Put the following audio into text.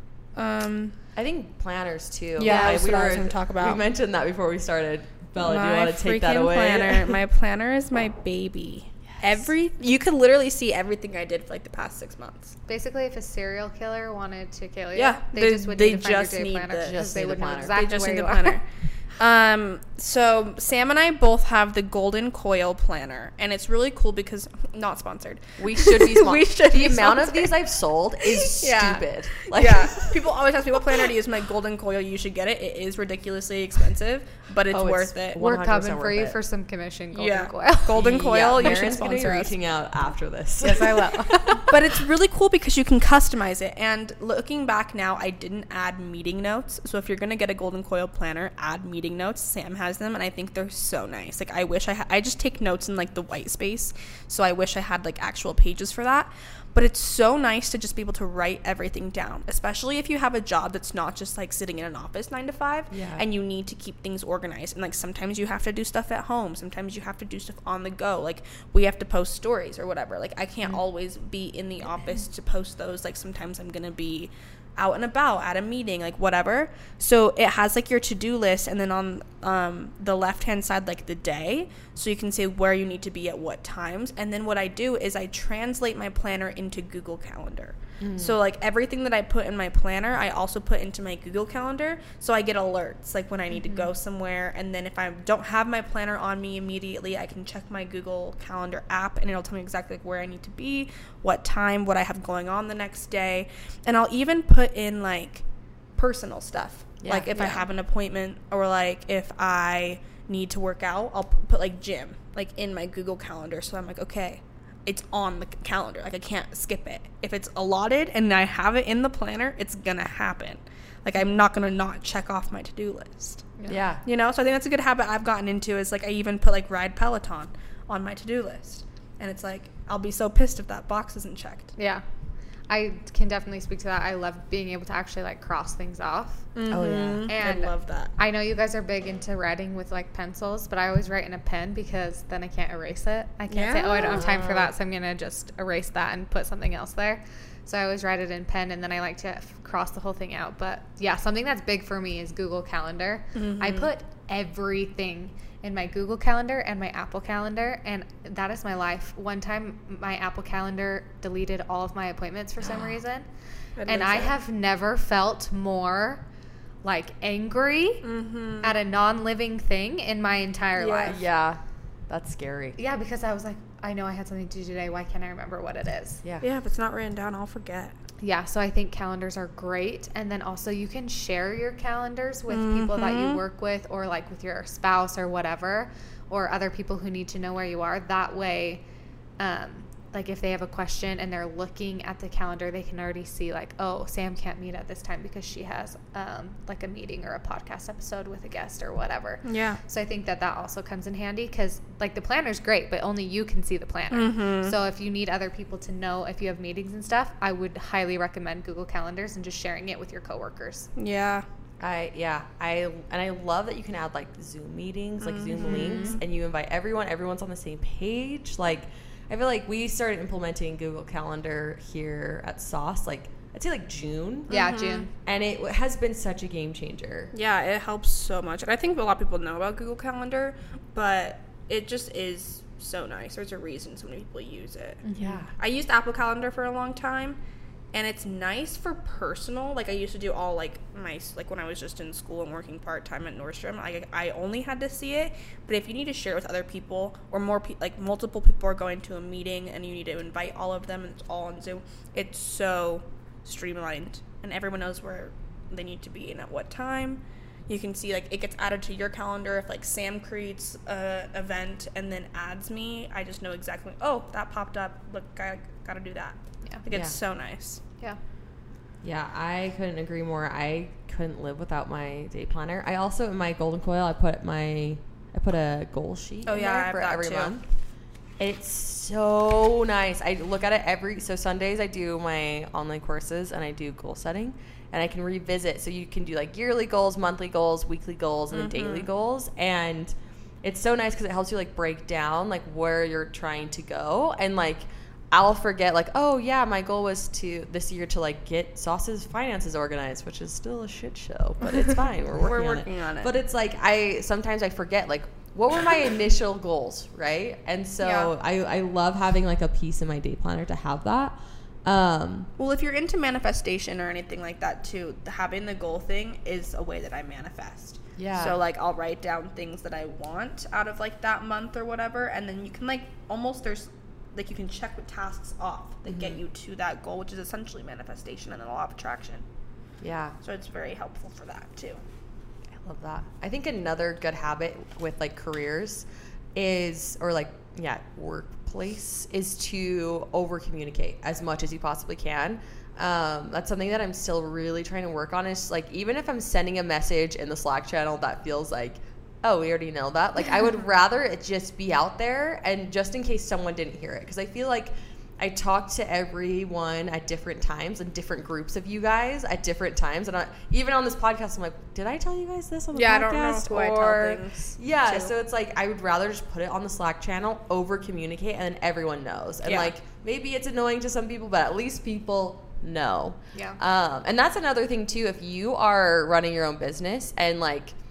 Um, I think planners too. Yeah, Like, that's what I was gonna talk about. We mentioned that before we started. Bella, do you want to take that freaking away? planner. my planner is my baby. Every you could literally see everything I did for like the past six months. Basically, if a serial killer wanted to kill you, Yeah, they, they- just would they need to find just your day need planner the- because just they would the know planner. exactly they just where need you the planner. um, so Sam and I both have the Golden Coil planner, and it's really cool because not sponsored. We should be. Spon- We should The be amount of these I've sold is Yeah. stupid. yeah, people always ask me what planner to use. My Golden Coil, you should get it. It is ridiculously expensive, but it's Oh, it's worth it. We're coming for you it. for some commission, Golden yeah, Coil. Golden Coil, Yeah, you should Maren's be sponsor us. reaching out after this. yes, I will. but it's really cool because you can customize it. And looking back now, I didn't add meeting notes. So if you're gonna get a Golden Coil planner, add meeting notes. Sam has them, and I think they're so nice. Like I wish I ha- I just take notes in like the white space. So I wish I had like actual pages for that. But it's so nice to just be able to write everything down, especially if you have a job that's not just like sitting in an office nine to five Yeah. and you need to keep things organized. And like sometimes you have to do stuff at home, sometimes you have to do stuff on the go. Like we have to post stories or whatever. Like I can't mm. always be in the office to post those. Like sometimes I'm gonna be out and about at a meeting, like whatever. So it has like your to do list, and then on um, the left hand side, like the day. So you can say where you need to be at what times. And then what I do is I translate my planner into Google Calendar. Mm. So like everything that I put in my planner, I also put into my Google Calendar. So I get alerts like when I need to go mm-hmm. somewhere. And then if I don't have my planner on me immediately, I can check my Google Calendar app and it'll tell me exactly like where I need to be, what time, what I have going on the next day. And I'll even put in like personal stuff. Yeah, like if I have an appointment or like if I need to work out, I'll put like gym like in my Google Calendar. So I'm like, okay, it's on the calendar. Like I can't skip it. If it's allotted and I have it in the planner, it's gonna happen. Like I'm not gonna not check off my to do list. yeah. You know, so I think that's a good habit I've gotten into. Is like I even put like ride Peloton on my to do list, and it's like I'll be so pissed if that box isn't checked. yeah, I can definitely speak to that. I love being able to actually like cross things off. Oh yeah. Mhm. And I love that. I know you guys are big into writing with like pencils, but I always write in a pen because then I can't erase it. I can't say, oh, I don't have time for that, so I'm gonna just erase that and put something else there. So I always write it in pen, and then I like to f- cross the whole thing out. But yeah, something that's big for me is Google Calendar. I put everything in my Google Calendar and my Apple Calendar, and that is my life. One time, my Apple Calendar deleted all of my appointments for some reason, I'd and I it. have never felt more like angry at a non-living thing in my entire Mm-hmm. Yeah. life. Yeah. That's scary. Yeah, because I was like, I know I had something to do today. Why can't I remember what it is? Yeah. Yeah, if it's not written down, I'll forget. Yeah, so I think calendars are great. And then also you can share your calendars with people that Mm-hmm. you work with or like with your spouse or whatever, or other people who need to know where you are. That way, um, like if they have a question and they're looking at the calendar, they can already see like, oh, Sam can't meet at this time because she has um, like a meeting or a podcast episode with a guest or whatever. Yeah. So I think that that also comes in handy because like the planner's great, but only you can see the planner. Mm-hmm. So if you need other people to know if you have meetings and stuff, I would highly recommend Google Calendars and just sharing it with your coworkers. Yeah. I yeah I and I love that you can add like Zoom meetings, like Zoom Mm-hmm. links, and you invite everyone. Everyone's on the same page. Like I feel like we started implementing Google Calendar here at Sauce, like I'd say like June, Yeah, mm-hmm. June. and it has been such a game changer. Yeah, it helps so much. And I think a lot of people know about Google Calendar, but it just is so nice. There's a reason so many people use it. Yeah, I used Apple Calendar for a long time, and it's nice for personal. Like I used to do all like my like when I was just in school and working part time at Nordstrom. I I only had to see it, but if you need to share it with other people or more pe- like multiple people are going to a meeting and you need to invite all of them and it's all on Zoom, it's so streamlined and everyone knows where they need to be and at what time. You can see like it gets added to your calendar if like Sam creates a event and then adds me. I just know exactly. Oh, that popped up. Look, I gotta do that. Yeah. Like it's Yeah. so nice. Yeah. Yeah, I couldn't agree more. I couldn't live without my day planner. I also in my golden coil, I put my I put a goal sheet. Oh, in yeah, there for every too. month. It's so nice. I look at it every so Sundays I do my online courses and I do goal setting and I can revisit. So you can do like yearly goals, monthly goals, weekly goals, and then daily Mm-hmm. goals. And it's so nice because it helps you like break down like where you're trying to go and like I'll forget like oh yeah my goal was to this year to like get Sauce's finances organized which is still a shit show but it's fine we're working, We're on, working it. on it. but it's like I sometimes I forget like what were my initial goals right and so Yeah. I I love having like a piece in my day planner to have that um Well, if you're into manifestation or anything like that too, having the goal thing is a way that I manifest. Yeah. So like I'll write down things that I want out of like that month or whatever, and then you can like almost there's like you can check with tasks off that get you to that goal, which is essentially manifestation and then a law of attraction. yeah So it's very helpful for that too. I love that. I think another good habit with like careers is, or like, yeah, workplace is to over communicate as much as you possibly can. Um, that's something that I'm still really trying to work on. Is like, even if I'm sending a message in the Slack channel that feels like, oh, we already know that, like, I would rather it just be out there and just in case someone didn't hear it. Because I feel like I talk to everyone at different times and different groups of you guys at different times. And I, even on this podcast, I'm like, did I tell you guys this on the Yeah, I podcast? don't know who I tell Or- things Yeah, to. so it's like I would rather just put it on the Slack channel, over communicate, and then everyone knows. And Yeah. like maybe it's annoying to some people, but at least people know. Yeah. Um, and that's another thing too. If you are running your own business and like